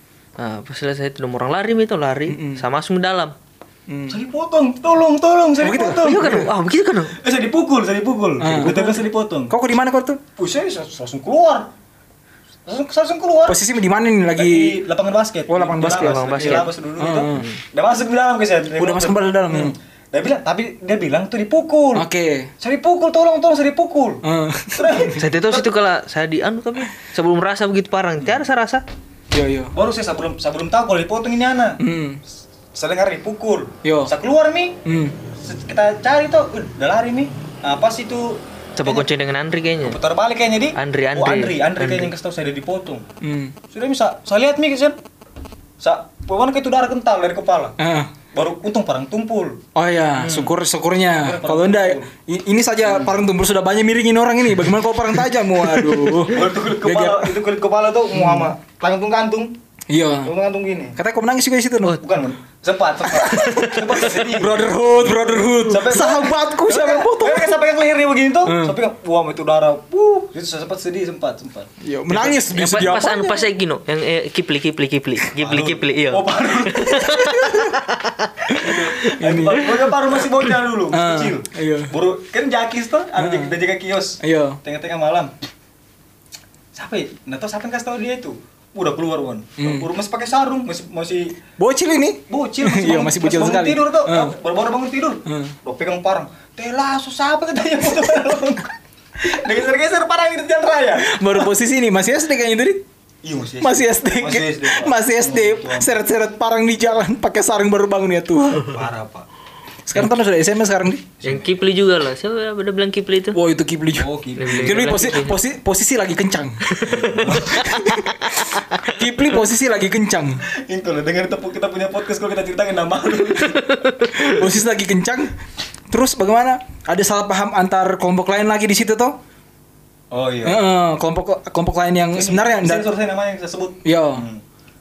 nah pas selesai itu nomor orang lari mi tuh lari saya masuk ke dalam Hmm. Saya dipotong, tolong, tolong, saya Oh, gitu? dipotong. iya kan ah begitu kan oh? Eh, saya dipukul, saya dipukul. Ah. Betul betul saya dipotong. Kau kok di mana kau tuh? Wih, saya saya langsung keluar. Langsung, saya langsung keluar. Posisi di mana nih lagi? Lagi lapangan basket. Oh, lapangan Di basket, lapangan lapangan basket. Di basket. lapangan dulu itu. Hmm. Udah masuk ke dalam guys ya. Udah masuk kembali ke dalam, Hmm. ya. Dia bilang, tapi dia bilang tuh dipukul. Oke. Saya dipukul, tolong, tolong saya dipukul. Eh, Terus, saya tahu situ kala saya di anu tapi saya belum rasa begitu parah tiada saya rasa Yo yo. Baru saya sebelum saya belum tahu kalau dipotong ini anak. Hmm. Saya dengar dipukul. Yo. Saya keluar mi. Hmm. Se- Kita cari tuh, Eh, udah lari mi. Nah, pas itu coba konceng dengan Andri kayaknya putar balik kayaknya di. Andri, Andri. Oh, Andri, Andri, Andri. kayaknya yang kasih tahu saya dia dipotong. Hmm. Sudah bisa, saya lihat mi kesan. Sa, pokoknya kayak itu darah kental dari kepala. Eh. Baru untung parang tumpul. Oh Hmm. ya, syukur Syukur Iya, syukurnya. parang Kalau ndak i- ini saja parang tumbur sudah banyak miringin orang ini. Bagaimana kalau parang tajam? Waduh. Baru itu kulit Gagap. kepala, itu kulit kepala tuh Hmm. mau sama kantung kantung, Iya. kantung kantung gini. Katanya kau menangis juga di situ, Oh, Nuh. Bukan, Bun. sempat, sempat, sempat sedih. Brotherhood, brotherhood. Sahabatku siapa yang foto? Hmm. Kayak sampai yang lehernya begini tuh, sampai yang wah itu darah. Wuh, itu saya sempat sedih, sempat, sempat. Yo, menangis di yang pas, sedih pas apa? anu pas kayak gino yang eh, kipli kipli kipli kipli kipli iya Oh, paru. Ini. Bocah paru masih bocah dulu, Ah, kecil. iya. Ah. Baru kan jakis tuh, ada jaga ada jaga kios. Iya. Tengah-tengah malam. Siapa ya? Nah, tau siapa yang kasih tau dia itu? Udah keluar, Wan. Hmm. Baru masih pakai sarung, masih masih Bocil ini. bocil Iya, bangun- masih bocil bangun sekali. tidur tuh Ah. baru baru bangun tidur Ah. udah pegang parang telah susah apa katanya geser geser parang di jalan raya Baru posisi ini masih SD kayaknya tadi. Iya masih. Masih SD. Masih SD. Pak. Masih SD. Seret-seret parang di jalan pakai sarung baru bangun ya tuh. Parah pak. Sekarang kan udah SMA sekarang nih. Yang Kipli juga lah. Siapa udah bilang Kipli itu? Wow itu Kipli juga. Oh gitu. Kipli. Kipli posi- Kipli. posi- posisi lagi kencang. Kipli posisi lagi kencang. Itu loh dengar itu kita punya podcast kalau kita ceritain nama lu. Posisi lagi kencang. Terus bagaimana? Ada salah paham antar kelompok lain lagi di situ toh? Oh iya. Heeh, kelompok kelompok lain yang Hmm, sebenarnya Iya. nda- sensor saya namanya yang saya sebut. Yo. Hmm.